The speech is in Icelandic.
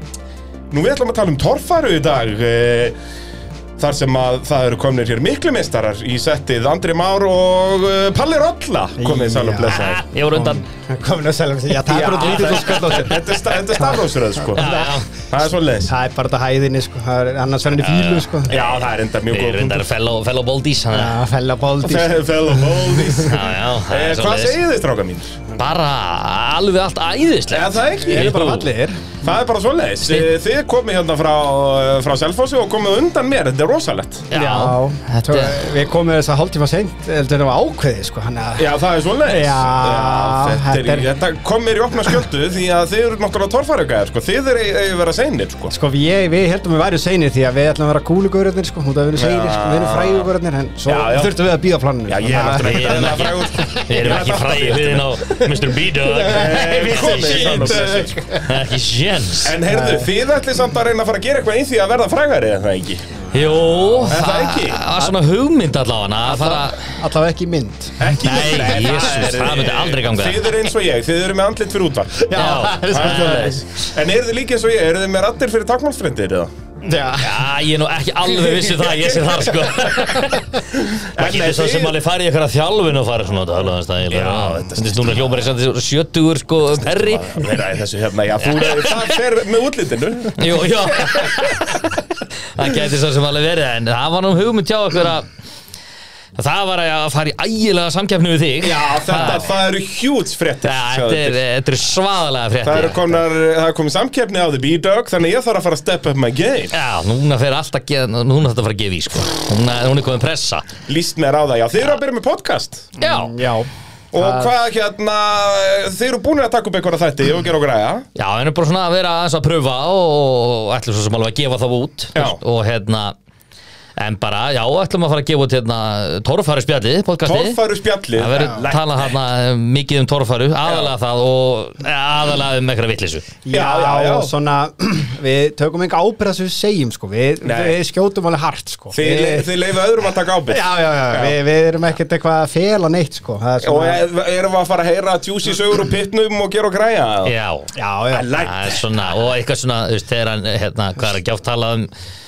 Nú við ætlum að tala um torfaru í dag. eh, Þar sem að það eru komnir hér miklu meistarar í settið Andri Már og eh, Palli Rolla komið sæl og Já. blessaður. Ég voru undan Komin að selja sig, já það er bara lítið svo skall á sér Þetta er sta- þetta er stafrósröð sko Það er svo leiðis Það er bara þetta hæðinni sko, það er annars verðin í fílu sko Já, það er enda mjög Þeir góð eru punktur. reyndar fellow, fellow boldies hann Já, fella bóldi Fe- Fellow Boldies Já, já, Eh, það er Hvað svoleiðis. segir þið stráka mín? Bara alveg allt æðislegt það er ekki Ég er bara allir Það er bara svo leiðis Þið komið hérna frá, frá Selfossi og komið undan mér Þetta er rosalegt Já, þetta Svo, er Sko, Við komum þess að hálftíma seint, heldur það var ákveðið sko, hann að Já, það er svo leiðis Já, þetta, þetta er, er- þetta kom mér í opna skjöldu Því að þið eru náttúrulega torfærugæðar sko. Þið eru að vera seinir sko. Sko við, við heldum við væri seinir því að við ætlum að vera kúlugurarnir sko, hún það við erum seinir sko, við erum frægugurarnir, en svo Já, já. þurftum við að býða planinu sko, Já, ég er náttúrulega ekki dæðilega frægur sko. Við erum ekki fræði hliðin á Mr. B-Dog Eh, Við komið, erum sæl og shit. blessuð. Það er Ekki sjens En heyrðu, þið ætlið samt að reyna að fara að gera eitthvað í því að verða frægari eða það ekki? Jú, Er það ekki? var svona hugmynd allavega að fara Allavega ekki í mynd ekki Nei, það Jesus, er- það myndi aldrei ganga. Þið eru eins og ég, þið eru með andlit fyrir útvarp Já. það er Það er svolítið. svoleiðis. En eru þið líka eins og ég, eru þið með rattir fyrir takmálsfrendir eða? Já. Já, ég er nú ekki alveg vissi það, ég sé þar sko Það getur svo sem alveg farið ykkur að þjálfun og farið svona daglega stæl Já, Já, þetta- þetta er núna hljómar í samt sjötugur sko perri Þeirra er þessu hérna, já, þú eru, það fer með útlitinu Jú, já Það getur svo sem alveg verið en það var nú hugmynd hjá okkur að að það var að fara í ægilega samkeppni við þig Já, þetta, það eru hjúts fréttir Já, sjáðu þetta er, til. þetta er svaðalega Það eru frétti konar, það er komið samkeppni á The B-Dog Þannig ég þarf að fara að step up my game Já, núna fer alltaf að gefa, núna þetta að fara að gefa í sko Núna, núna er komin pressa Líst mér á það, já, þið eru að byrja með podcast Já, Já, Og Það- hvað, hérna, þið eru búinir að taka upp eitthvað þætti og gera okkur aðja Já, en er bara svona að vera aðeins að pröfa og ætlum svo sem alveg að gefa það út Já. og hérna en bara, já, ætlum að fara að gefa út hérna torfari spjallið, podcastið Torfaru spjallið Það verður talað hérna eh, mikið um torfaru, aðalega það og eh, aðalega um einhverja vitleysu Já, já, já. og svona, við tökum enga ábyrða sem við segjum, sko, við, Nei. við skjótum alveg hart, sko. Þið, við, þið leifa öðrum að taka ábyrgð já, já, já, Já. Við, við erum ekkert eitthvað að fela neitt, sko, það er Og svona, er- erum við að fara að heyra juicy sögur og pittnum og gera og græja? Já, já, já, I like það er svona, og eitthvað svona, þú veist, þegar hann, hérna, hvað er að gjátt talað um